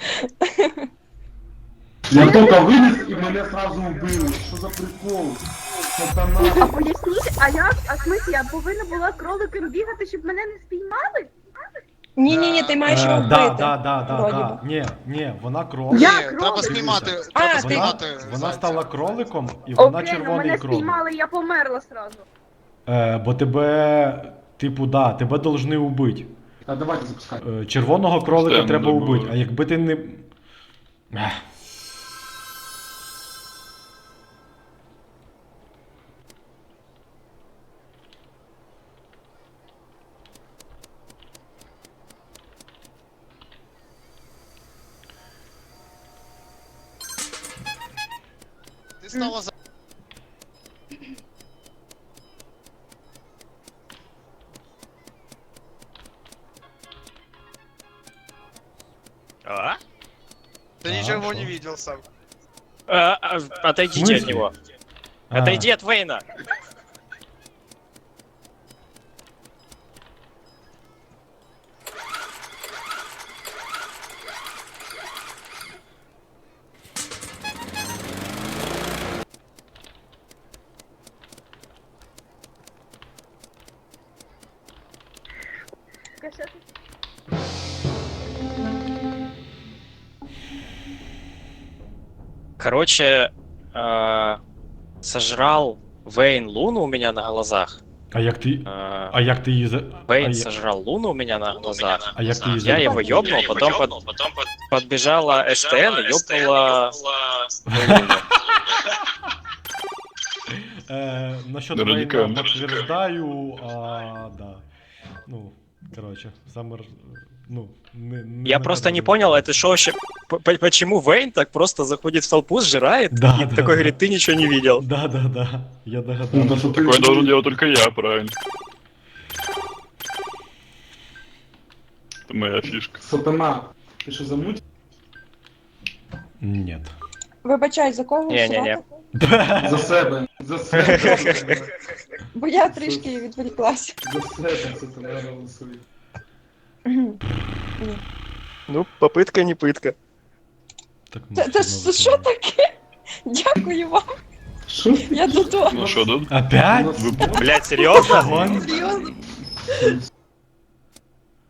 Я только вылез, и меня сразу убили. Что за прикол? Сатана. А поясніть, а як? А в смислі, я повинна була кроликом бігати, щоб мене не спіймали? Ні, ні, ні, ти маєш його Е, вбити. да, да, да, да, вроді да. би. Ні, ні, вона кролик. Я Ні, кролик. треба спіймати. А, Треба ти- Вона, спіймати. вона зайця. стала кроликом, і вона Окей, ну червоний мене кролик. спіймали, я померла сразу. Е, бо тебе, типу, да, тебе должны убити. А давайте запускай. Е, червоного кролика Стем треба не убити, а якби ти не. Ех. Ти стала за... А? Ты А, ничего шо? не видел сам. А, а, Отойдите от него. А, Отойди от Вейна. Короче, э, сожрал Вейн Луну у меня на глазах. А як ты? Э, а як ты її за. Вейн а сожрал Луну у меня на глазах. А як ты її за... Я его ёбнул, потом, под... потом под... подбежала СТН и ёбнула... Э, Насчет Вейна подтверждаю, а, да. Ну, Короче, самый... Ну, не, не Я просто не понял, это что вообще... Почему Вейн так просто заходит в толпу, сжирает да, и да, такой да. говорит, ты ничего не видел? Да, да, да. Я догадался. Ну, что такое ты... должен делать только я, правильно? Это моя фишка. Сатана, ты что замутил? Нет. Вибачай, за кого? Не, не, не. За себе. За себе. Бо я трішки відволіклася. За себе це тебе голосує. Ну, попытка не пытка. Так, ну, Це, це ж що таке? Дякую вам. Що? Я додому. Ну что, тут? Опять? Вы, блядь, серьезно? Он? Серйозно.